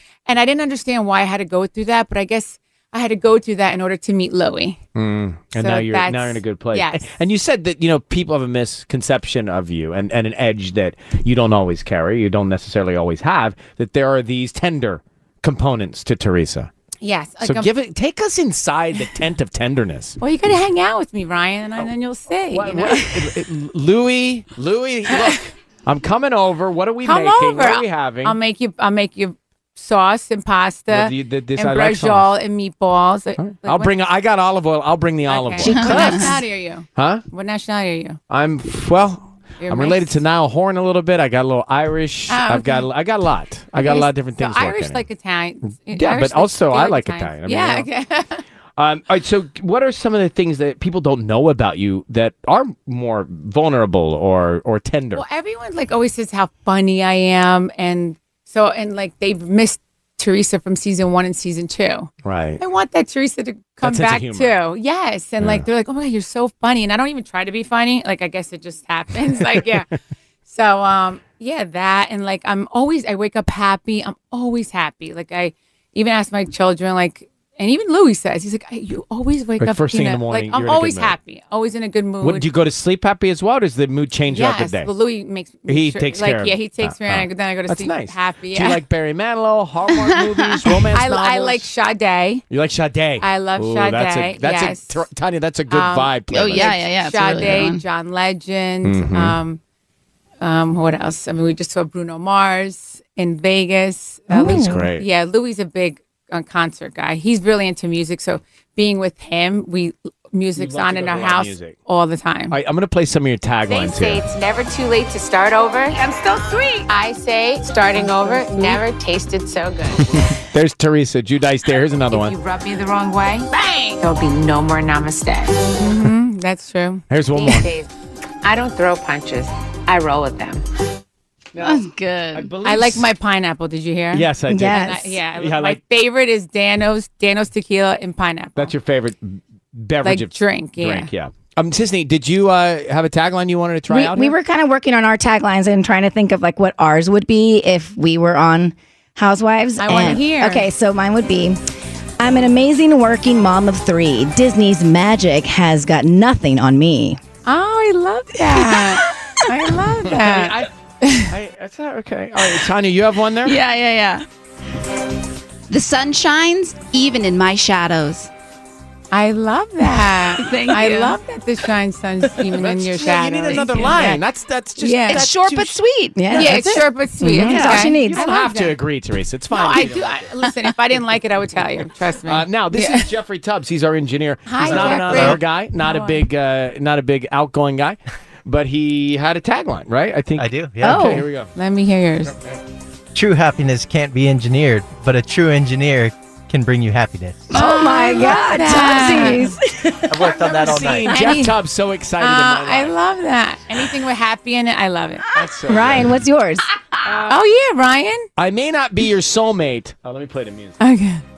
and I didn't understand why I had to go through that, but I guess I had to go through that in order to meet Loey. Mm. And So now you're now that's- you're in a good place. yes. And you said that you know people have a misconception of you and, and an edge that you don't always carry, you don't necessarily always have. That there are these tender components to Teresa. Yes. so like a- give it, take us inside the tent of tenderness. Well, you gotta hang out with me, Ryan, and Oh, then you'll see. you know? Louis, Louis, look, I'm coming over. What are we Come making? over. What are we I'll- having? I'll make you. I'll make you sauce and pasta Well, you did this, and I like brajol sauce. and meatballs. Like, I'll bring. I got olive oil. I'll bring the olive Okay. oil. What nationality are you? Huh? What nationality are you? I'm well. You're I'm mixed. related to Niall Horn a little bit. I got a little Irish. Oh, I've got. okay. I got a lot. I got a lot of different so things. Irish working. like Italian. Mm. Yeah, Irish but also they I like Italian. I mean, yeah. you Okay. Um, all right. So, what are some of the things that people don't know about you that are more vulnerable or or tender? Well, everyone like always says how funny I am, and so and like they've missed Teresa from season one and season two. right. I want that Teresa to come sense of back humor. too. Yes, and like they're like, oh my god, you're so funny, and I don't even try to be funny. Like I guess it just happens. like yeah. So um yeah that and like I'm always I wake up happy. I'm always happy. Like I even ask my children like. And even Louis says he's like, I, "You always wake Like, up first thing in a- the morning, Like you're I'm in a good always mood." happy, always in a good mood." What, do you go to sleep happy as well? Or does the mood change throughout the day? Well, Louis makes He sure- takes like, care of Yeah, it. he takes Uh, me around. uh, and then I go to that's sleep nice. happy. Do you yeah. like Barry Manilow, Hallmark movies, romance I, I novels? like Sade. You like Sade? I love Ooh, That's a, Sade, that's yes. a, Tor- Tanya, that's a good Um, vibe. playlist. Sade, John Legend. Mhm. Um, um, what else? I mean, we just saw Bruno Mars in Vegas. Oh. That's Louis- great. Yeah, Louis is a big uh, concert guy. He's really into music, so being with him, we music's love on to in go our to live house music. all the time. All right, I'm going to play some of your taglines here. it's never too late to start over. I'm still sweet. I say starting over never tasted so good. There's Teresa Judice there. Here's another You one. rub me the wrong way, bang! There'll be no more namaste. Mm-hmm, that's true. Here's one more. days, I don't throw punches. I roll with them. That's good. I, like my pineapple. Did you hear? Yes, I did. And Yes. yeah, I- Yeah, I my like- favorite is Dano's, Dano's tequila and pineapple. That's your favorite Like beverage of drink, yeah. Drink, yeah. Um, Sisney, did you uh, have a tagline you wanted to try we, out? we here? were kind of working on our taglines and trying to think of like what ours would be if we were on Housewives. I wanna And- hear. Okay, so mine would be I'm an amazing working mom of three. Disney's magic has got nothing on me. Oh, I love that. I love that. I, I, that's not okay. All right, Tanya, you have one there? Yeah, yeah, yeah. The sun shines even in my shadows. I love that. Thank I you. love that the shine suns even in your yeah, you shadow. need another line. That's- that's just- yeah. it's short but sweet. Yeah, Mm-hmm. it's short but sweet. Mhm. It's That's all okay. she needs. You I don't love have to that. agree, Teresa. It's No, fine. I You do. I, listen, if I didn't like it, I would tell you. Trust me. Uh, now this is Jeffrey Tubbs. He's our engineer. Hi, He's not an on Jeffrey. air guy, not a big, uh, not a big outgoing guy, but he had a tagline, right? I think I do. Okay, here we go. Let me hear yours. True happiness can't be engineered, but a true engineer can bring you happiness. Oh my God, Topsies. I've worked on that all night. seen Jeff Any- Tubbs so excited. Uh, I love that. Anything with happy in it, I love it. That's so Ryan, what's yours? oh yeah, Ryan. I may not be your soulmate. Oh, let me play the music. Okay.